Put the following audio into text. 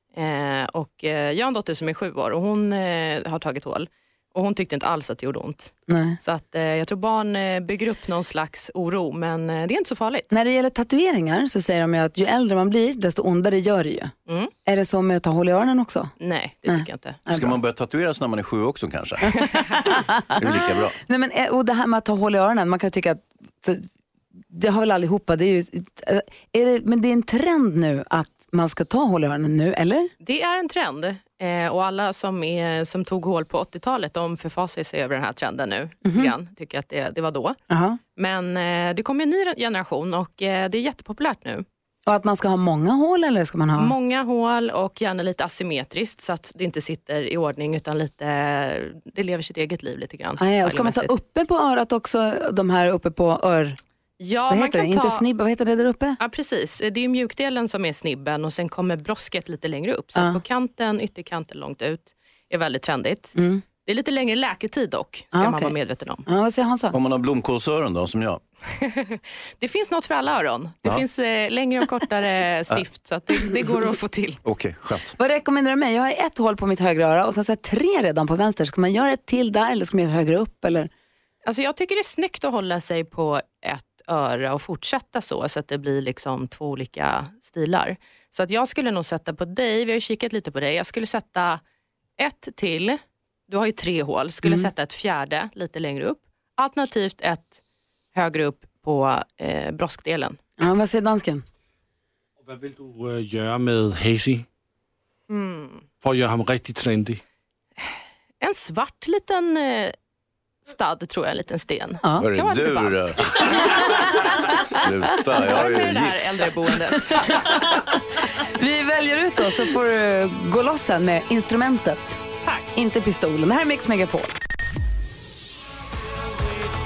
Eh, och, eh, jag har en dotter som är sju år och hon eh, har tagit hål. Och hon tyckte inte alls att det gjorde ont. Nej. Så att, eh, jag tror barn eh, bygger upp någon slags oro, men eh, det är inte så farligt. När det gäller tatueringar så säger de ju att ju äldre man blir desto ondare gör det ju. Mm. Är det så med att ta hål i öronen också? Nej, det Nej. tycker jag inte. Ska man börja tatueras när man är sju också kanske? det är väl lika bra. Nej, men, eh, och det här med att ta hål i öronen, man kan ju tycka att så, det har väl allihopa. Det är ju, eh, är det, men det är en trend nu att man ska ta hål i öronen nu, eller? Det är en trend. Eh, och alla som, är, som tog hål på 80-talet, de förfasar sig över den här trenden nu. Mhm. lite grann. Tycker att det, det var då. Jaha. Men eh, det kommer en ny generation och eh, det är jättepopulärt nu. Och att man ska ha många hål eller ska man ha? Många hål och gärna lite asymmetriskt så att det inte sitter i ordning utan lite, det lever sitt eget liv lite grann. Ah, ja. Och ska man ta stylmässigt. uppe på örat också, de här uppe på ör... Ja, vad man heter kan det? ta... Inte snibba, vad heter det där uppe? Ja, precis. Eh, Det är mjukdelen som är snibben och sen kommer brosket lite längre upp. Så Ja. på kanten, ytterkanten långt ut är väldigt trendigt. Mm. Det är lite längre läketid dock, ska Ah, man okej. vara medveten om. Ja, vad säger Hansa? Om man har blomkålsöron då, som jag. Det finns något för alla öron. Det Ja. finns eh, längre och kortare stift så att det, det går att få till. Okej, skönt. Vad rekommenderar du mig? Jag har ett hål på mitt högra öra och sen så har jag tre redan på vänster. Ska man göra ett till där eller ska man göra ett högre upp? Eller? Alltså jag tycker det är snyggt att hålla sig på ett öra och fortsätta så, så att det blir liksom två olika stilar. Så att jag skulle nog sätta på dig, vi har ju kikat lite på dig, jag skulle sätta ett till, du har ju tre hål, skulle sätta ett fjärde lite längre upp, alternativt ett högre upp på eh, broskdelen. Ja, vad säger dansken? Hvad vil du øh, gøre med Hazy? For at gøre ham rigtig trendy. En svart liten eh, stad tror jag, en liten sten. Ja. Hörru, kan vara lite du ballt. då? Sluta, jag är Var det ju med det här gift. äldreboendet? Vi väljer ut då så får du gå loss sen med instrumentet. Tack. Inte pistolen. Det här är Mix Megapol.